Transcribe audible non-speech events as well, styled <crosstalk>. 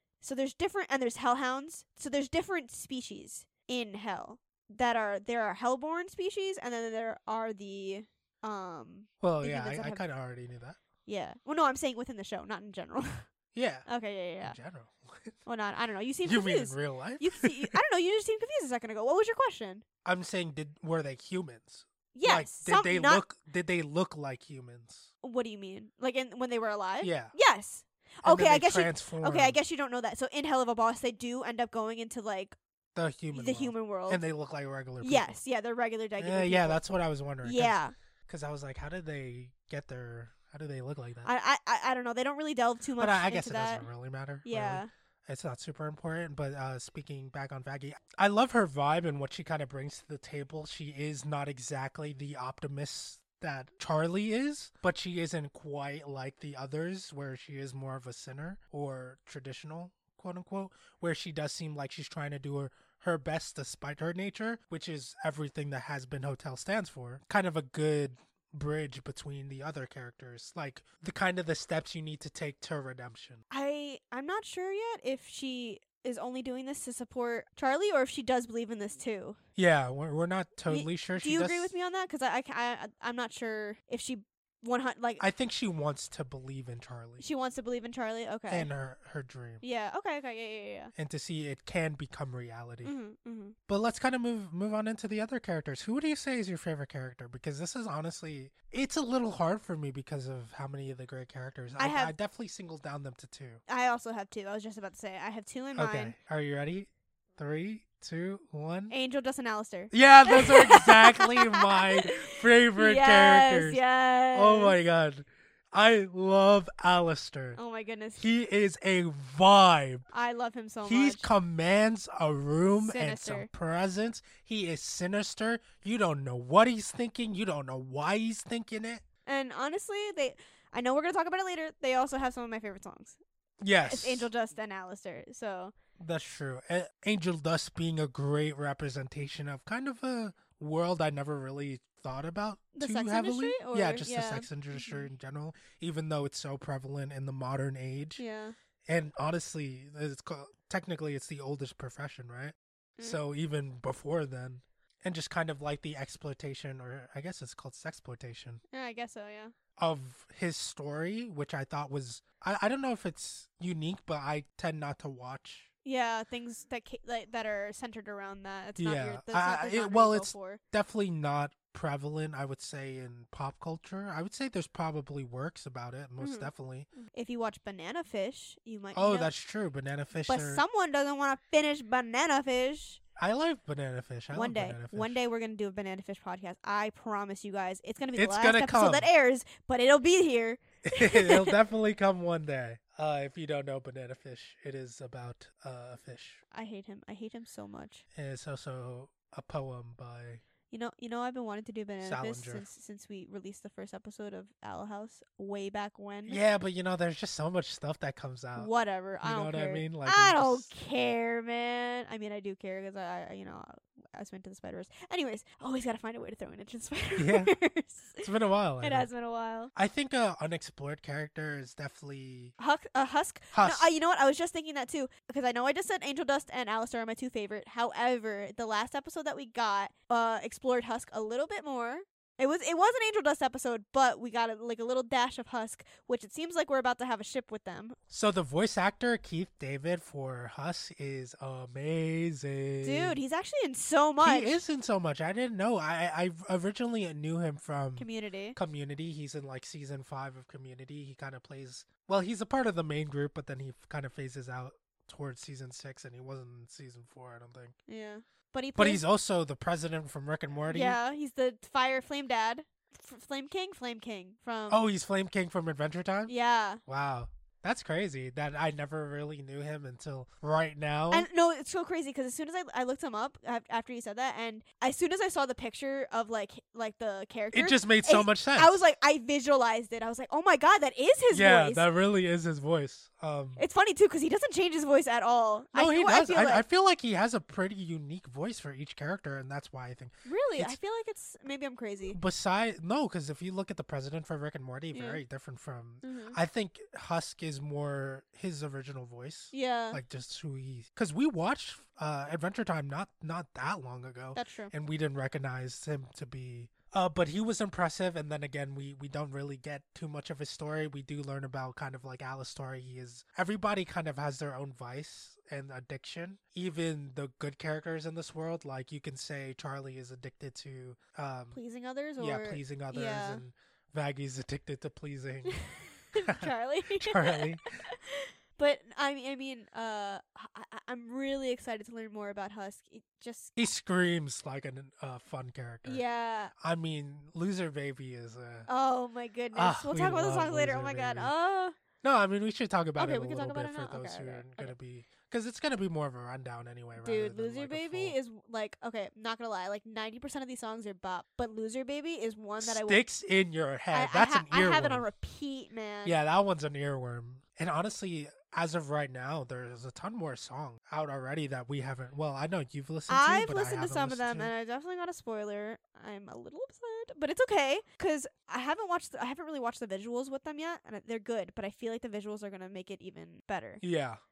So there's different, and there's hellhounds. So there's different species in hell that are there are hellborn species, and then there are the um Well, The yeah, humans I, that I have- kind of already knew that. yeah. Well, no, I'm saying within the show, not in general. <laughs> Yeah. okay, yeah, yeah, yeah. In <laughs> general. <laughs> Well, not I don't know. You seem you mean in confused. real life? you see, I don't know. You just seemed confused a second ago. What was your question? <laughs> I'm saying, did were they humans? Yes. Like, did some- they not- look? Did they look like humans? What do you mean? Like in when they were alive? Yeah. Yes. And then Okay, I they guess you- transform Okay, I guess you don't know that. So in Hell of a Boss, they do end up going into like the human. the world. human world. And they look like regular people. yes, yeah, they're regular Yeah, regular yeah, people. that's what I was wondering. yeah. Because I was like, how did they get their? How do they look like that? I, I I- I don't know. They don't really delve too much but I, I into guess it that. doesn't really matter. really. yeah, It's not super important, but uh, speaking back on Vaggie, I love her vibe and what she kind of brings to the table. She is not exactly the optimist that Charlie is, but she isn't quite like the others, where she is more of a sinner or traditional, quote unquote, where she does seem like she's trying to do her. Her best despite her nature, which is everything that Has Been Hotel stands for. Kind of a good bridge between the other characters, like the kind of the steps you need to take to redemption. I I'm not sure yet if she is only doing this to support Charlie or if she does believe in this too. Yeah, we're, we're not totally sure. do she you does, agree with me on that? Because I, I ca- I I'm not sure if she one hundred like I think she wants to believe in Charlie she wants to believe in Charlie. Okay. and her her dream, yeah. Okay. Okay. Yeah. Yeah. and to see it can become reality. Yeah. Mm-hmm, mm-hmm. But let's kind of move move on into the other characters. Who do you say is your favorite character? Because this is honestly, it's a little hard for me because of how many of the great characters. I have- I definitely singled down them to two. I also have two. I was just about to say I have two in Okay, mind. are you ready? Three, two, one. Angel, Justin, Alistair. Yeah, those are <laughs> exactly my favorite yes, characters. Yes. Oh my god, I love Alistair. Oh my goodness. He is a vibe. I love him so he much. commands a room and some Sinister. presence. He is sinister. You don't know what he's thinking. You don't know why he's thinking it. And honestly, they I know we're gonna talk about it later. They also have some of my favorite songs. Yes, It's Angel Dust and Alistair. So That's true. A- Angel Dust being a great representation of kind of a world I never really thought about The too sex heavily. industry, yeah, or- just the yeah. Mm-hmm. sex industry in general, even though it's so prevalent in the modern age. yeah. And honestly, it's called, technically it's the oldest profession, right? Mm. So even before then, and just kind of like the exploitation, or I guess it's called sexploitation, Yeah, I guess so. Yeah. of his story, which I thought was I, I don't know if it's unique, but I tend not to watch. Yeah, things that ca- like, that are centered around that. It's not Yeah, your, that's not I- the I- it- genre you well, go it's- for. Definitely not prevalent, I would say, in pop culture. I would say there's probably works about it, most Mhm. definitely. If you watch Banana Fish, you might. Oh, know. that's true. Banana fish. But are- someone doesn't want to finish Banana Fish. I like banana fish. I one love day, banana fish. one day we're gonna do a Banana Fish podcast. I promise you guys, it's gonna be It's the last gonna episode come. that airs, but it'll be here. <laughs> It'll <laughs> definitely come one day. Uh, if you don't know banana fish, it is about uh, a fish. I hate him. I hate him so much. And It's also a poem by. You know, you know, I've been wanting to do Banana Fish Salinger. since since we released the first episode of Owl House way back when. Yeah, but you know, there's just so much stuff that comes out. Whatever. I You don't know what I care. mean? Like, I we don't just- care, man. I mean, I do care because I, I, you know, I was into the Spider Verse. Anyways, always gotta find a way to throw an into the <laughs> Spider Verse. It's been a while. I it know. has been a while. I think a unexplored character is definitely Huck, uh, Husk. No, Husk. I, you know what? I was just thinking that too because I know I just said Angel Dust and Alistair are my two favorite. However, the last episode that we got uh explored Husk a little bit more. It was it was an Angel Dust episode, but we got a, like a little dash of Husk, which it seems like we're about to have a ship with them. so the voice actor Keith David for Huss is amazing. Dude, he's actually in so much he is in so much. I didn't know. I I originally knew him from community. Community. He's in like season five of Community. He kind of plays. Well, he's a part of the main group, but then he kind of phases out towards season six, and he wasn't in season four. I don't think. Yeah, but he. But plays- he's also the president from Rick and Morty. Yeah, he's the fire flame dad, F- flame king, flame king from. Oh, he's Flame King from Adventure Time. yeah. Wow. That's crazy that I never really knew him until right now. And no, it's so crazy because as soon as I, I looked him up af- after you said that, and as soon as I saw the picture of like h- like the character, it just made so it- much sense. I was like, I visualized it. I was like, oh my god, that is his yeah, voice. that really is his voice. Um, it's funny too because he doesn't change his voice at all. no, I he feel, does. I I feel I, like, feel like he has a pretty unique voice for each character, and that's why I think. really, I it's- feel like it's maybe I'm crazy. Besides, no, because if you look at the president for Rick and Morty, Yeah. very different from. Mhm. I think Husk is more his original voice, Yeah, like just who he. Because we watched uh, Adventure Time not not that long ago, that's true. and we didn't recognize him to be uh but he was impressive and then again we we don't really get too much of his story we do learn about kind of like alice's story he is everybody kind of has their own vice and addiction even the good characters in this world like you can say charlie is addicted to um Pleasing others or yeah pleasing others yeah. and maggie's addicted to pleasing <laughs> Charlie. <laughs> <laughs> charlie But I mean, I mean, uh, I, I- I'm really excited to learn more about Husk. It just, he screams like a uh, fun character yeah. i mean loser baby is a Oh my goodness. Ah, we'll we talk about the love song later. Oh Loser my god. Baby. Oh, No, I mean we should talk about Okay, it a we can little talk bit about it for now? those Okay, who okay, are gonna be because it's gonna be more of a rundown anyway. rather dude, than, Loser like, a Baby full- is like okay. Not gonna lie, like 90% of these songs are bop, but Loser Baby is one that I will. sticks in your I, head. I That's ha- an earworm. I have it on repeat, man. yeah, that one's an earworm. And honestly, as of right now, there's a ton more song out already that we haven't. Well, I know you've listened. to, I've but listened I haven't to some of them, listened and to. I definitely got a spoiler. I'm a little upset, but it's okay because I haven't watched. The, I haven't really watched the visuals with them yet, and they're good. But I feel like the visuals are gonna make it even better. Yeah,